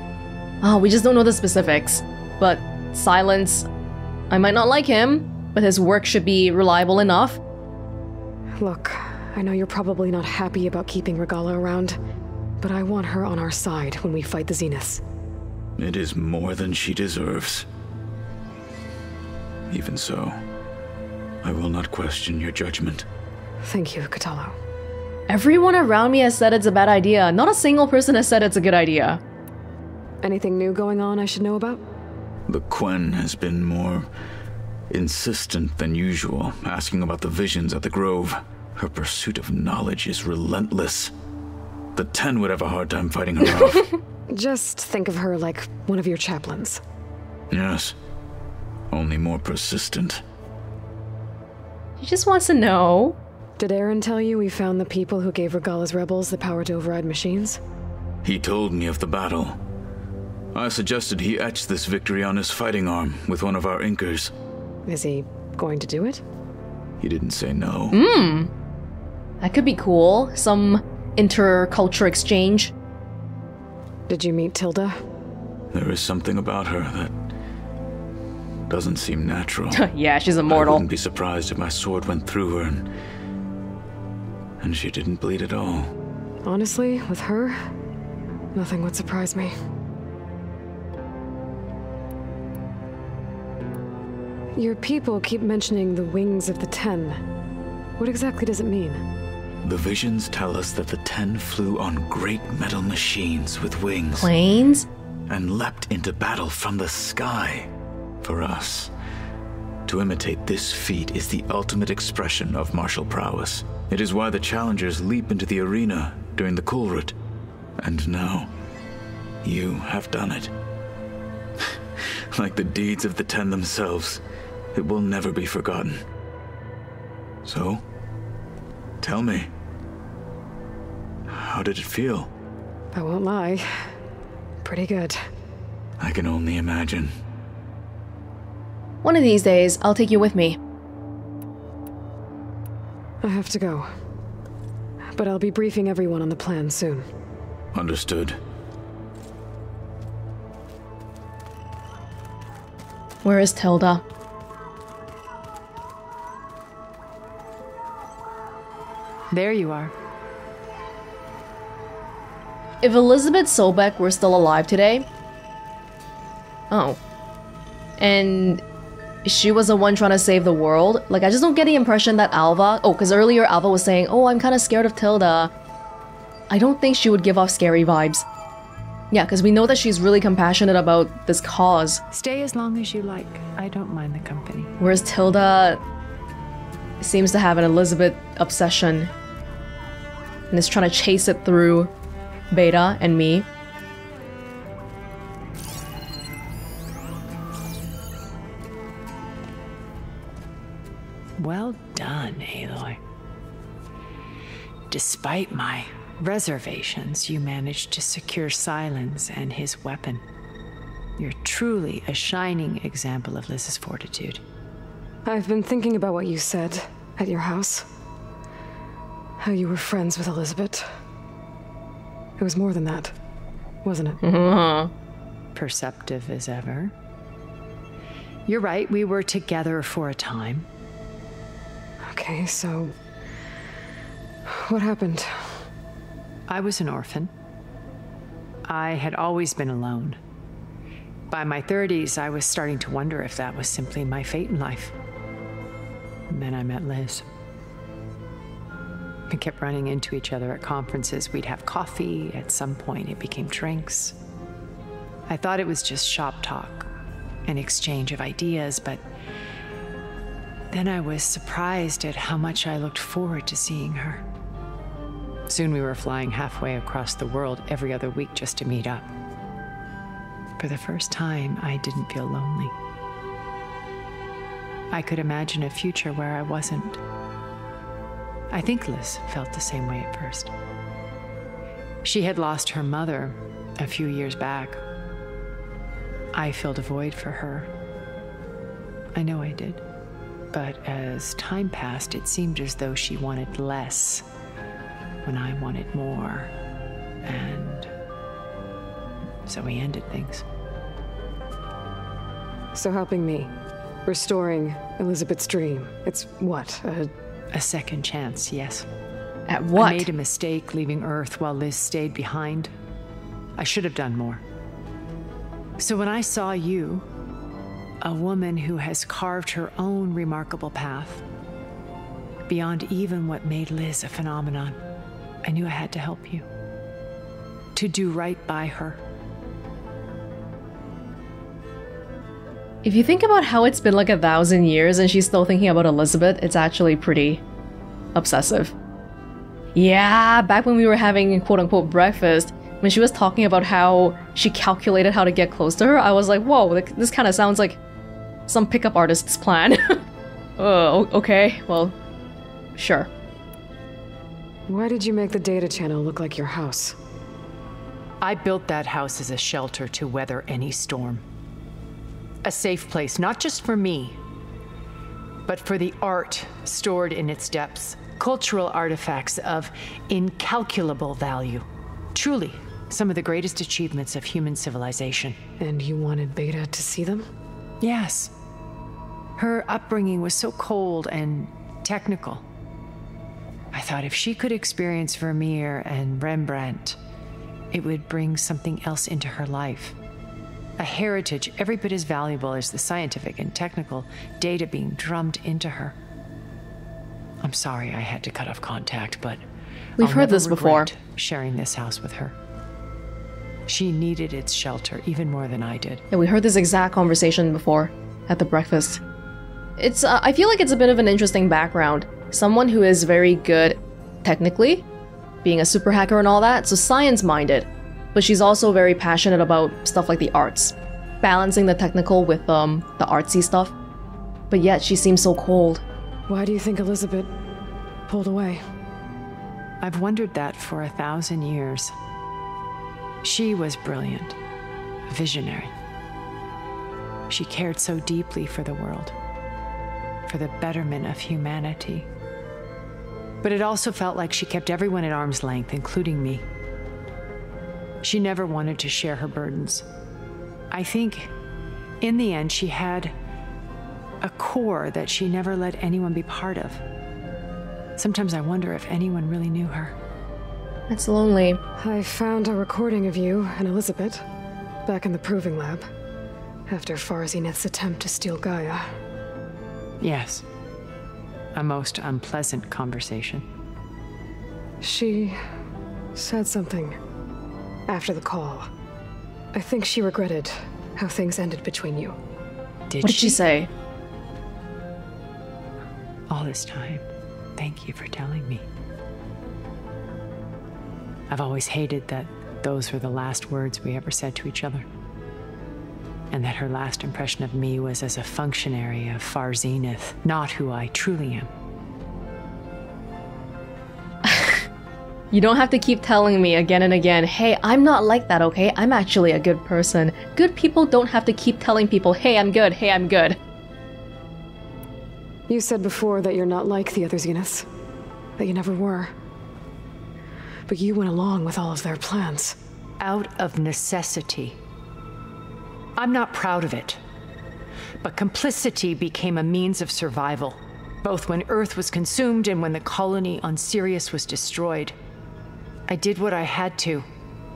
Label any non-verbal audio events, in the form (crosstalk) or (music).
Ah, we just don't know the specifics. But Sylens, I might not like him, but his work should be reliable enough. Look, I know you're probably not happy about keeping Regalla around, but I want her on our side when we fight the Zeniths. It is more than she deserves. Even so, I will not question your judgment. Thank you, Kotallo. Everyone around me has said it's a bad idea. Not a single person has said it's a good idea. Anything new going on I should know about? The Quen has been more insistent than usual, asking about the visions at the Grove. Her pursuit of knowledge is relentless. The Ten would have a hard time fighting her off. (laughs) Just think of her like one of your chaplains. yes. Only more persistent. He just wants to know. Did Erend tell you we found the people who gave Regalla's rebels the power to override machines? He told me of the battle. I suggested he etch this victory on his fighting arm with one of our inkers. Is he going to do it? He didn't say no. Hmm. That could be cool. Some interculture exchange. Did you meet Tilda? There is something about her that doesn't seem natural. (laughs) yeah, she's immortal. I wouldn't be surprised if my sword went through her and. and she didn't bleed at all. Honestly, with her, nothing would surprise me. Your people keep mentioning the wings of the Ten. What exactly does it mean? The visions tell us that the Ten flew on great metal machines with wings Planes? and leapt into battle from the sky. For us, to imitate this feat is the ultimate expression of martial prowess. It is why the challengers leap into the arena during the Kulrut. And now, you have done it. (laughs) like the deeds of the Ten themselves, it will never be forgotten. So, tell me, how did it feel? I won't lie. Pretty good. I can only imagine. One of these days, I'll take you with me. I have to go. But I'll be briefing everyone on the plan soon. Understood. Where is Tilda? There you are. If Elizabeth Sobeck were still alive today. Oh. And she was the one trying to save the world. Like, I just don't get the impression that Alva. Oh, because earlier Alva was saying, oh, I'm kind of scared of Tilda. I don't think she would give off scary vibes. Yeah, because we know that she's really compassionate about this cause. Stay as long as you like. I don't mind the company. Whereas Tilda seems to have an Elizabeth obsession and is trying to chase it through Beta and me. Well done, Aloy. Despite my reservations, you managed to secure Sylens and his weapon. You're truly a shining example of Liz's fortitude. I've been thinking about what you said at your house. How you were friends with Elizabeth. It was more than that, wasn't it? (laughs) Uh-huh. Perceptive as ever. You're right, we were together for a time. Okay, so. What happened? I was an orphan. I had always been alone. By my 30s, I was starting to wonder if that was simply my fate in life. And then I met Liz. We kept running into each other at conferences. We'd have coffee. At some point, it became drinks. I thought it was just shop talk, an exchange of ideas, but then I was surprised at how much I looked forward to seeing her. Soon we were flying halfway across the world every other week just to meet up. For the first time, I didn't feel lonely. I could imagine a future where I wasn't. I think Liz felt the same way at first. She had lost her mother a few years back. I filled a void for her. I know I did. But as time passed, it seemed as though she wanted less when I wanted more. And so we ended things. So helping me. Restoring Elizabeth's dream. It's what? A A second chance, yes. At what? I made a mistake leaving Earth while Liz stayed behind. I should have done more. So when I saw you, a woman who has carved her own remarkable path, beyond even what made Liz a phenomenon, I knew I had to help you. To do right by her. If you think about how it's been like a thousand years and she's still thinking about Elizabeth, it's actually pretty obsessive. Yeah, back when we were having quote unquote breakfast, when she was talking about how she calculated how to get close to her, I was like, whoa, this kind of sounds like some pickup artist's plan. (laughs) oh, okay, well, sure. Why did you make the data channel look like your house? I built that house as a shelter to weather any storm. A safe place, not just for me, but for the art stored in its depths, cultural artifacts of incalculable value. Truly, some of the greatest achievements of human civilization. And you wanted Beta to see them? Yes. Her upbringing was so cold and technical. I thought if she could experience Vermeer and Rembrandt, it would bring something else into her life. A heritage every bit as valuable as the scientific and technical data being drummed into her. I'm sorry I had to cut off contact, but We've I'll heard this before. Sharing this house with her. She needed its shelter even more than I did. Yeah, we heard this exact conversation before at the breakfast. It's uh, I feel like it's a bit of an interesting background. Someone who is very good technically, being a super hacker and all that, so science minded, but she's also very passionate about stuff like the arts, balancing the technical with um the artsy stuff. But yet she seems so cold. Why do you think Elizabeth pulled away? I've wondered that for a thousand years. She was brilliant, visionary. She cared so deeply for the world, for the betterment of humanity. But it also felt like she kept everyone at arm's length, including me. She never wanted to share her burdens. I think, in the end, she had a core that she never let anyone be part of. Sometimes I wonder if anyone really knew her. That's lonely. I found a recording of you and Elizabeth back in the proving lab after Far Zenith's attempt to steal Gaia. Yes. A most unpleasant conversation. She said something after the call. I think she regretted how things ended between you. Did What did she say? All this time, thank you for telling me. I've always hated that those were the last words we ever said to each other. And that her last impression of me was as a functionary of Far Zenith, not who I truly am. You don't have to keep telling me again and again, hey, I'm not like that, okay? I'm actually a good person. Good people don't have to keep telling people, hey, I'm good, hey, I'm good. You said before that you're not like the other Zeniths. That you never were. But you went along with all of their plans. Out of necessity. I'm not proud of it. But complicity became a means of survival, both when Earth was consumed and when the colony on Sirius was destroyed. I did what I had to.